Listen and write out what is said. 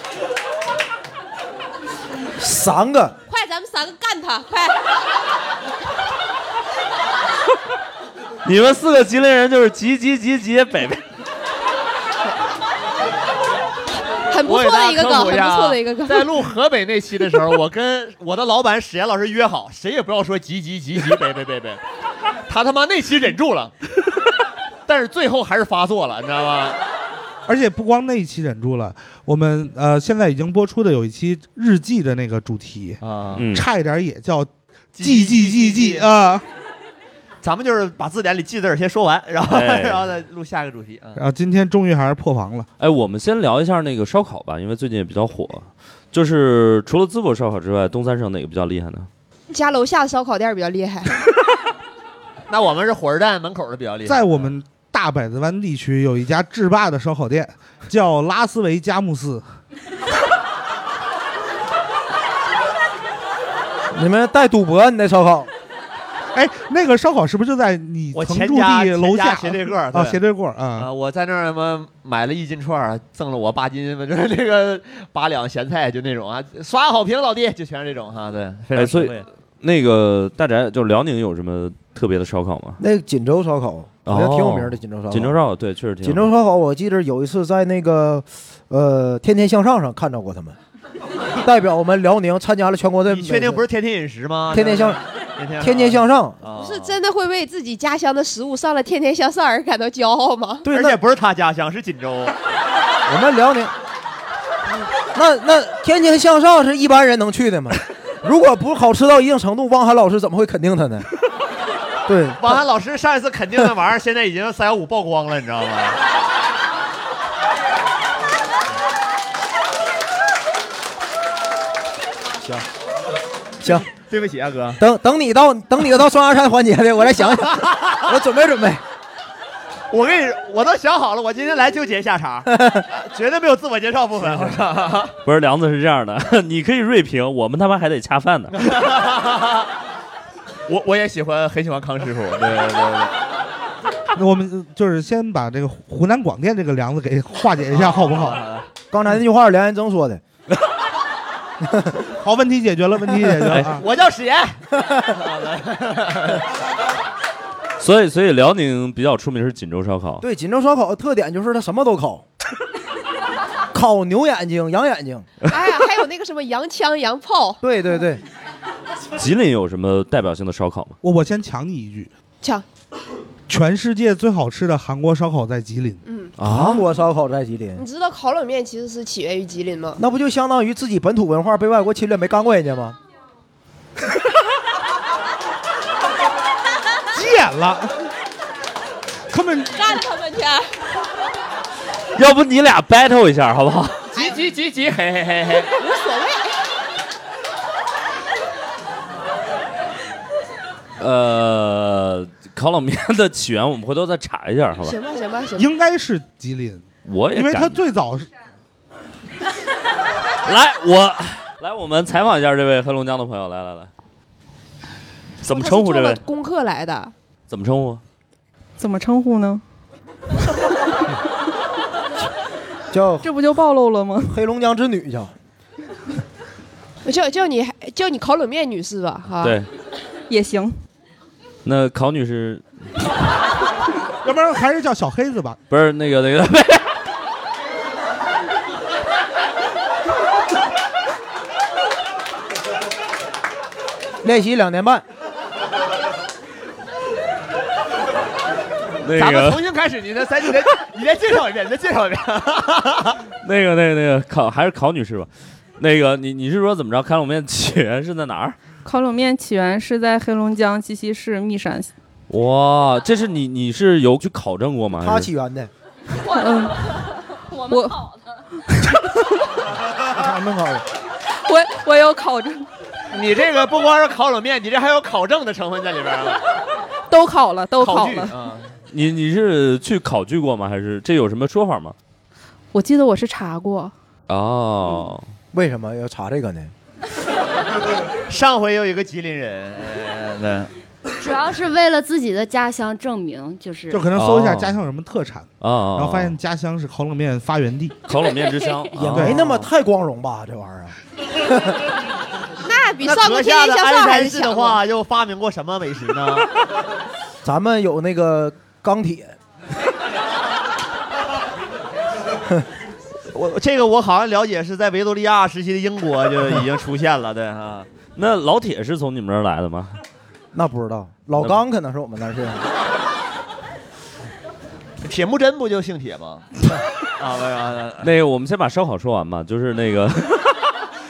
三个快咱们三个干他，快！你们四个吉林人就是吉吉吉吉北北。 很不我给错大家的一个科梗，普很一下不啊错的一个梗。在录河北那期的时候，我跟我的老板史岩老师约好，谁也不要说急急急急北北北北。他他妈那期忍住了，但是最后还是发作了，你知道吗？而且不光那一期忍住了，我们呃现在已经播出的有一期日记的那个主题，啊，嗯，差一点也叫记记记记记记记记啊，咱们就是把字典里记的字儿先说完，然后、哎然后再录下一个主题啊。然后今天终于还是破防了。哎，我们先聊一下那个烧烤吧，因为最近也比较火。就是除了淄博烧烤之外，东三省哪个比较厉害呢？ 家楼下烧烤店比较厉害，那我们是火车站门口的比较厉害，在我们大百子湾地区有一家制霸的烧烤店，叫拉斯维加姆斯。 你们带赌博你那烧烤，哎，那个烧烤是不是就在你我曾前住家地楼前家下斜对过儿啊？对斜对过儿啊，啊，我在那儿什么买了一斤串儿，赠了我八斤，就是那个八两咸菜，就那种啊，刷好评老弟，就全是这种哈、对，非常哎所以实惠那个大宅就是辽宁有什么特别的烧烤吗？哦那锦州烧烤好像挺有名的，锦州烧烤。锦州烧烤对，确实挺有锦州烧烤，我记得有一次在那个，呃，《天天向上》上看到过他们，代表我们辽宁参加了全国的。你确定不是是天天饮食吗？天天向天啊《天天向上上不是真的会为自己家乡的食物上了天天向上而感到骄傲吗？》？对，而那且不是他家乡，是锦州。我们辽宁，那那《天天向上》是一般人能去的吗？如果不好吃到一定程度，汪涵老师怎么会肯定他呢？ 对，王涵老师上一次肯定那玩意儿，现在已经三幺五曝光了，你知道吗？行，行，对不起啊，哥。等等你到等你到双鸭山环节的，我再想想， 我准备准备。我跟你，我都想好了，我今天来就接下茬，绝对没有自我介绍部分。我操！不是梁子是这样的， 你可以锐评，我们他妈还得恰饭呢。 我我也喜欢，很喜欢康师傅。对对 对。那我们呃就是先把这个湖南广电这个梁子给化解一啊下，好不好？哎刚才那句话是梁彦征说的。 好，问题解决了，问题解决了。啊我叫史岩。 所以，所以辽宁比较出名是锦州烧烤。对，锦州烧烤的特点就是它什么都烤，烤牛眼睛、羊眼睛。 哎呀，还有那个什么洋枪、洋炮，对对对，吉林有什么代表性的烧烤吗？我我先抢你一句，抢全世界最好吃的韩国烧烤在吉林。嗯，哦韩国烧烤在吉林，你知道烤冷面其实是起源于吉林吗？那不就相当于自己本土文化被外国侵略没干过人家吗？ 急眼了，他们干他们去！啊要不你俩 battle 一下好 不好？急急急急，嘿嘿嘿嘿。无所谓。呃，烤冷面的起源我们回头再查一下，好吧？行吧，行吧，行吧。应该是吉林，我也因为他感最早是 来，我来，我们采访一下这位黑龙江的朋友，来来来，怎么称呼这哦他是位做了？功课来的，怎么称呼？怎么称呼呢？叫这不就暴露了吗？黑龙江之女叫，我叫叫你叫你烤冷面女士吧，哈。。对，也行，那烤女士要不然还是叫小黑子吧。不是那个那 个，练习两年半，那咱们个重新开始，你再再你再你再介绍一遍，你再介绍一遍。那个那个那个烤还是烤女士吧？那个你你是说怎么着？烤冷面起源是在哪儿？烤冷面起源是在黑龙江鸡西市密山，哇，这是你你是有去考证过吗？她还是起源的，嗯，我 他们烤的。 我我有考证，你这个不光是烤冷面，你这还有考证的成分在里边啊，都考了，都考考据了。啊。你你是去考据过吗？还是这有什么说法吗？我记得我是查过，哦，为什么要查这个呢？上回有一个吉林人，呃主要是为了自己的家乡证明，就是 就可能搜一下哦家乡有什么特产，哦啊啊，然后发现家乡是烤冷面发源地。烤冷面之 乡也没那么太光荣吧，这玩意儿。那比那上阁个下天的天向鞍上还山是市强的啊。话，又发明过什么美食呢？咱们有那个钢铁，我这个我好像了解是在维多利亚时期的英国就已经出现了，对啊。那老铁是从你们这儿来的吗？那不知道，老钢可能 是我们那儿是。铁木真不就姓铁吗？ 啊，不是啊，嗯那个，我们先把烧烤说完吧。就是那个，